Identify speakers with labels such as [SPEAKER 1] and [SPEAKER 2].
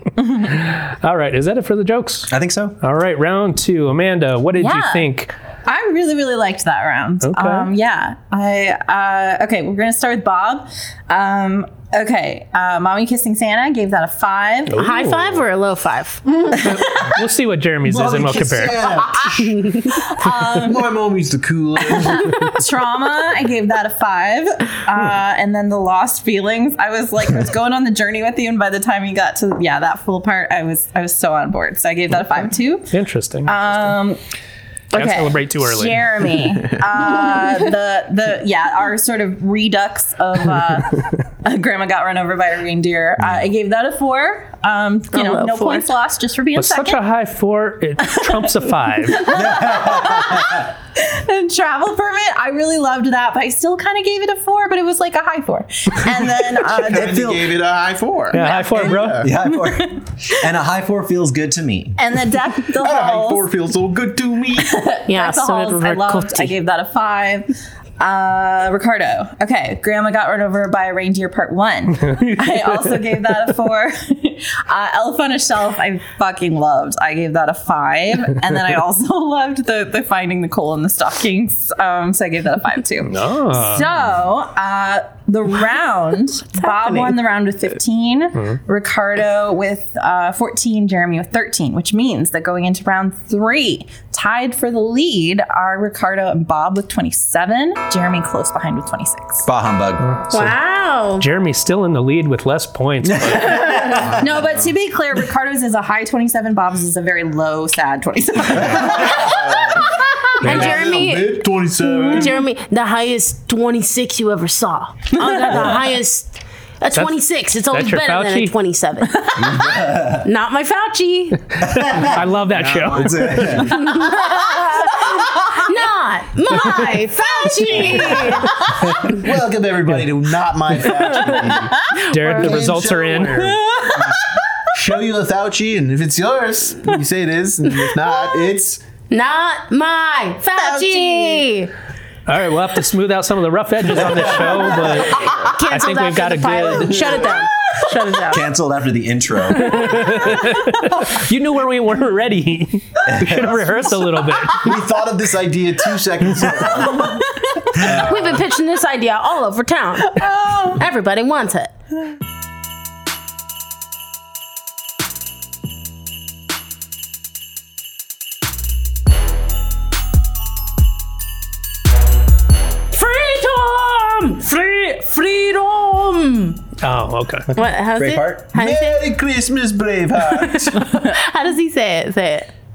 [SPEAKER 1] All right, is that it for the jokes?
[SPEAKER 2] I think so.
[SPEAKER 1] All right, round two. Amanda, what did you
[SPEAKER 3] Yeah.
[SPEAKER 1] think?
[SPEAKER 3] I really, really liked that round.
[SPEAKER 1] Okay.
[SPEAKER 3] Um, yeah. I uh, okay. We're gonna start with Bob. Um, okay. Uh, Mommy kissing Santa gave that a five.
[SPEAKER 4] High five or a low five?
[SPEAKER 1] We'll see what Jeremy's is and we'll compare.
[SPEAKER 5] My mommy's the coolest.
[SPEAKER 3] Trauma. I gave that a five. Uh, and then the lost feelings. I was like, I was going on the journey with you, and by the time you got to yeah that full part, I was I was so on board. So I gave that a five too.
[SPEAKER 1] Interesting.
[SPEAKER 3] Um,
[SPEAKER 1] Can't celebrate too early.
[SPEAKER 3] Jeremy, uh, the the yeah, our sort of redux of uh, Grandma got run over by a reindeer. Uh, I gave that a four. Um, you know,
[SPEAKER 4] Oh, well,
[SPEAKER 3] no
[SPEAKER 4] four.
[SPEAKER 3] points lost just for being
[SPEAKER 1] But such
[SPEAKER 3] second.
[SPEAKER 1] a high four, it trumps a five.
[SPEAKER 3] And travel permit, I really loved that, but I still kind of gave it a four, but it was like a high four. And then uh,
[SPEAKER 5] and
[SPEAKER 3] the,
[SPEAKER 5] he gave it a high four.
[SPEAKER 1] Yeah, high four, bro.
[SPEAKER 2] Yeah, high four. and a high four feels good to me.
[SPEAKER 3] and the deck the
[SPEAKER 5] That high
[SPEAKER 3] halls.
[SPEAKER 5] four feels so good to me.
[SPEAKER 4] Yeah,
[SPEAKER 3] That's the halls I
[SPEAKER 4] Robert
[SPEAKER 3] loved. I
[SPEAKER 4] Corti.
[SPEAKER 3] gave that a five. Uh, Ricardo. Okay, Grandma got run over by a reindeer. Part one. I also gave that a four. Uh, Elf on a Shelf. I fucking loved. I gave that a five, and then I also loved the the finding the coal in the stockings. Um, so I gave that a five too.
[SPEAKER 1] Oh.
[SPEAKER 2] Um,
[SPEAKER 3] So uh, the round, Bob won the round with 15,
[SPEAKER 2] Uh-huh.
[SPEAKER 3] Ricardo with uh, 14, Jeremy with 13, which means that going into round three, tied for the lead are Ricardo and Bob with 27, Jeremy close behind with 26.
[SPEAKER 2] Bah humbug.
[SPEAKER 4] Wow.
[SPEAKER 1] Jeremy's still in the lead with less points. but
[SPEAKER 3] No, but to be clear, Ricardo's is a high 27, Bob's is a very low, sad 27.
[SPEAKER 4] And Jeremy,
[SPEAKER 5] Bit 27.
[SPEAKER 4] Jeremy, the highest 26 you ever saw. I got the highest. A 26. It's always
[SPEAKER 1] your
[SPEAKER 4] better than a
[SPEAKER 1] Fauci?
[SPEAKER 4] 27. Not my Fauci.
[SPEAKER 1] I love that show.
[SPEAKER 4] Not my Fauci.
[SPEAKER 5] Welcome everybody to Not My Fauci.
[SPEAKER 1] Derek, the results are in.
[SPEAKER 5] Show you the Fauci, and if it's yours, you say it is, and if not, it's
[SPEAKER 4] Not my Fauci.
[SPEAKER 1] All right, we'll have to smooth out some of the rough edges on this show, but I
[SPEAKER 4] Canceled
[SPEAKER 1] think we've
[SPEAKER 4] after
[SPEAKER 1] got
[SPEAKER 4] the
[SPEAKER 1] a
[SPEAKER 4] pilot.
[SPEAKER 1] good-
[SPEAKER 4] Shut it down. Shut it down.
[SPEAKER 2] Cancelled after the intro.
[SPEAKER 1] you knew where we weren't ready. we should have rehearsed a little bit.
[SPEAKER 5] We thought of this idea two seconds ago.
[SPEAKER 4] We've been pitching this idea all over town. Everybody wants it. Freedom! Free freedom!
[SPEAKER 1] Oh, okay.
[SPEAKER 4] What? How's it?
[SPEAKER 2] Braveheart?
[SPEAKER 4] How, do you say it?
[SPEAKER 5] Merry Christmas, Braveheart.
[SPEAKER 4] How does he say it? Say it.